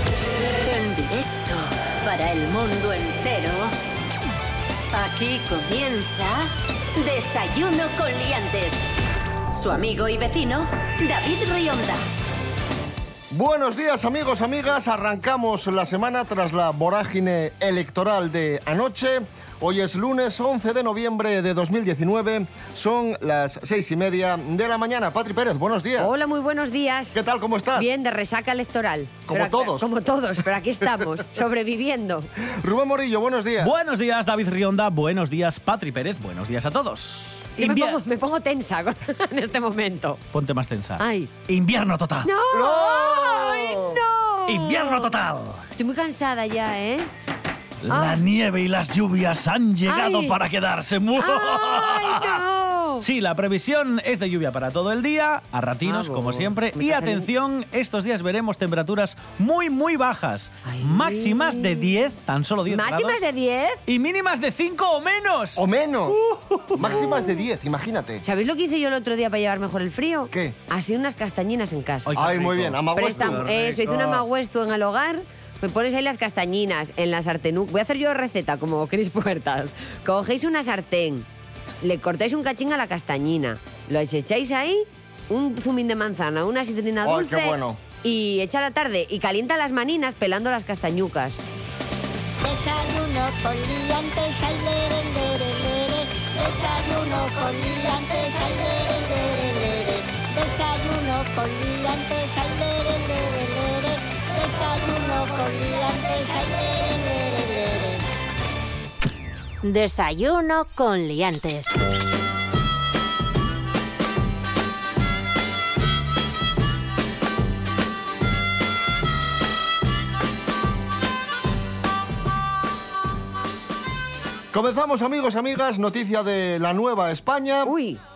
En directo para el mundo entero. Aquí comienza Desayuno con Liantes. Su amigo y vecino, David Rionda. Buenos días amigos, amigas. Arrancamos la semana tras la vorágine electoral de anoche. Hoy es lunes 11 de noviembre de 2019. Son las seis y media de la mañana. Patri Pérez, buenos días. Hola, muy buenos días. ¿Qué tal? ¿Cómo estás? Bien, de resaca electoral. Como Pero- todos. Como todos, pero aquí estamos, sobreviviendo. Rubén Morillo, buenos días. Buenos días, David Rionda. Buenos días, Patri Pérez. Buenos días a todos. Yo me Invier- pongo, me pongo tensa en este momento. Ponte más tensa. Ay. Invierno total. ¡No! ¡No! ¡Ay, no! Invierno total. Estoy muy cansada ya, ¿eh? La nieve y las lluvias han llegado Ah. Ay. para quedarse. Mu- ¡Ay, no! Sí, la previsión es de lluvia para todo el día, a ratinos, Ah, como bueno. siempre. Me Y parece bien. atención, estos días veremos temperaturas muy, muy bajas. Ay. Máximas de 10, tan solo 10 ¿Máximas grados, de 10? Y mínimas de 5 o menos. Uh. O menos. Máximas de 10, imagínate. ¿Sabéis lo que hice yo el otro día para llevar mejor el frío? ¿Qué? Así unas castañinas en casa. Ay, qué Ay, muy rico. bien. Amaguastu. Presta- eso, eh, hice una magüesto en el hogar. Me pones ahí las castañinas en la sartén. Voy a hacer yo receta, como Cris Puertas. Cogéis una sartén, le cortáis un cachín a la castañina, lo echáis ahí, un zumín de manzana, una citrina Ay, dulce... Oh, qué bueno. Y echa la tarde y calienta las maninas pelando las castañucas. Desayuno con liantes, ay, lere, lere, lere. Desayuno con liantes, ay, lere, lere, lere. Desayuno con liantes, ay, lere, lere, lere. Desayuno con liantes, ay, lere, lere, lere. Desayuno con Liantes. Comenzamos amigos, amigas. Noticia de la Nueva España. Uy,